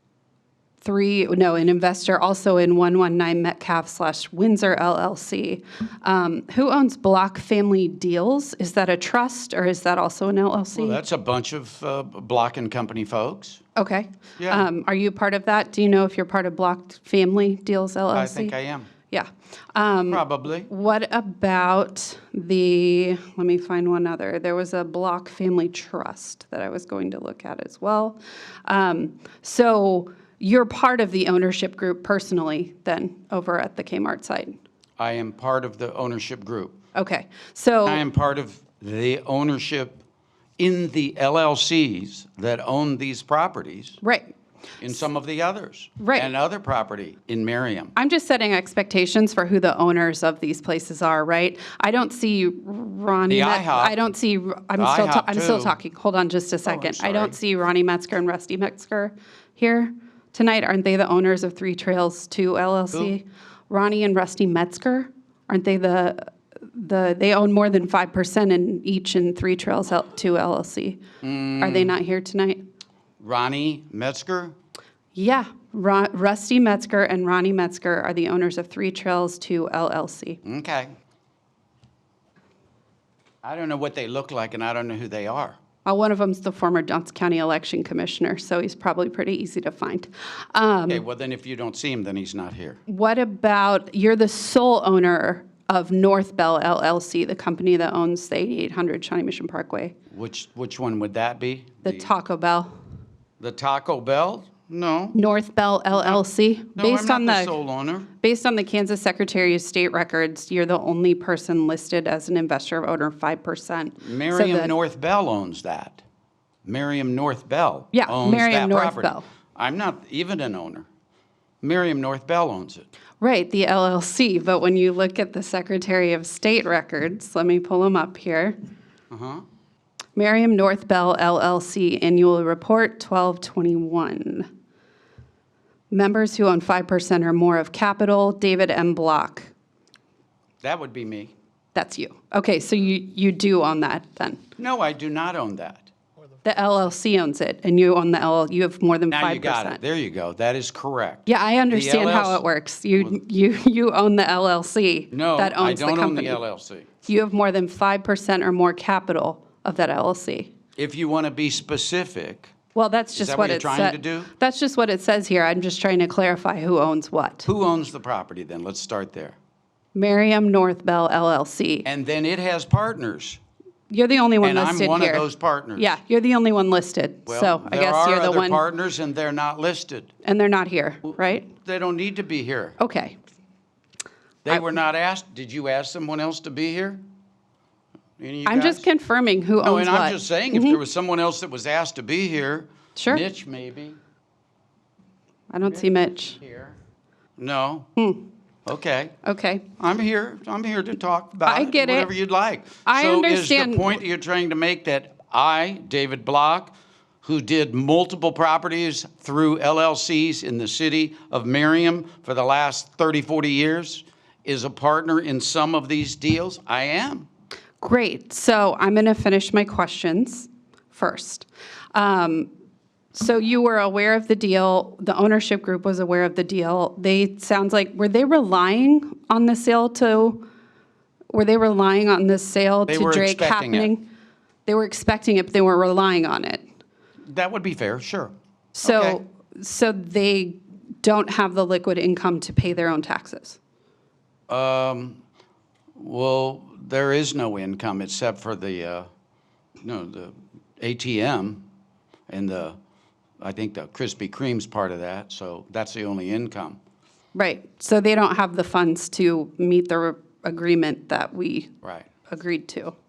three, no, an investor also in 119 Metcalf slash Windsor LLC. Um, Who owns Block Family Deals? Is that a trust, or is that also an LLC? Well, that's a bunch of uh, Block and Company folks. Okay. Yeah. Um, Are you part of that? Do you know if you're part of Blocked Family Deals LLC? I think I am, Yeah. Oh, Um, probably. What about the, let me find one other. There was a Block Family Trust that I was going to look at as well. Um, So you're part of the ownership group personally then over at the Kmart site? I am part of the ownership group. Okay. So. I am part of the ownership in the LLCs that own these properties Right. in some of the others. Right. And other property in Merriam. I'm just setting expectations for who the owners of these places are, right? I don't see Ronnie. The Met- IHOP. I don't see. I'm The still. ta- IHOP I'm still too. talking. Hold on, just a second. I sorry. don't see Ronnie Metzger and Rusty Metzger here tonight. Aren't they the owners of Three Trails Two LLC? Ronnie and Rusty Metzger. Aren't they the the? They own more than five percent in each in Three Trails L- Two LLC. Are Mm. they not here tonight? Ronnie Metzger, Yeah, Ro- Rusty Metzger and Ronnie Metzger are the owners of Three Trails Two LLC. okay. I don't know what they look like and I don't know who they are. Well, one of them's the former Johnson County Election Commissioner, so he's probably pretty easy to find. Um, Okay, well then if you don't see him, then he's not here. What about, you're the sole owner of North Bell LLC, the company that owns the 8800 Shawnee Mission Parkway, Which, which one would that be? the Taco Bell, The Taco Bell? No. North Bell LLC? No, Based I'm on not the sole owner. Based on the Kansas Secretary of State records, you're the only person listed as an investor of owner 5%. So Merriam the- North Bell owns that. Merriam North Bell Yeah, owns Merriam that North property. Bell. I'm not even an owner. Merriam North Bell owns it. Right, the LLC, but when you look at the Secretary of State records, let me pull them up here. Uh-huh. Merriam North Bell LLC Annual Report 1221. Members who own 5% or more of capital, David M. Block. That would be me. That's you. Okay, so you, you do own that then. No, I do not own that. The LLC owns it, and you own the LL, you have more than 5%. Now you got it. There you go. That is correct. Yeah, I understand how LLC it works. You, you, you own the LLC No, that I owns the don't own the company. LLC. you have more than 5% or more capital of that LLC. If you want to be specific, Well, that's just that what what you're it trying sa- to do? That's just what it says here. I'm just trying to clarify who owns what. who owns the property then? Let's start there. Merriam North Bell LLC. And then it has partners. You're the only one And I'm listed here. one of those partners. Yeah, you're the only one listed. Well, So I guess There you're are the other one, partners and they're not listed. and they're not here, right? They don't need to be here. Okay. They were not asked, did you ask someone else to be here? Any of you I'm just guys? confirming who No, owns and I'm just what. Mm-hmm. saying, if there was someone else that was asked to be here. Sure. Mitch maybe, I don't see Mitch. here. No? Hmm. Okay, Okay. I'm here, I'm here to talk about I it, get it. whatever you'd like. I So is understand- the point you're trying to make that I, David Block, who did multiple properties through LLCs in the city of Merriam for the last 30, 40 years, is a partner in some of these deals? I am. Great. So I'm going to finish my questions first. Um, So you were aware of the deal, the ownership group was aware of the deal. They, sounds like, were they relying on the sale to, were they relying on the sale They to were Drake expecting it. happening? They were expecting it, but they were relying on it. That would be fair, sure. Okay. So, so they don't have the liquid income to pay their own taxes. Um, well, there is no income except for the, uh, no, the ATM and the, I think the Krispy Kreme's part of that, so that's the only income. Right. So they don't have the funds to meet the re- agreement that we Right. agreed to.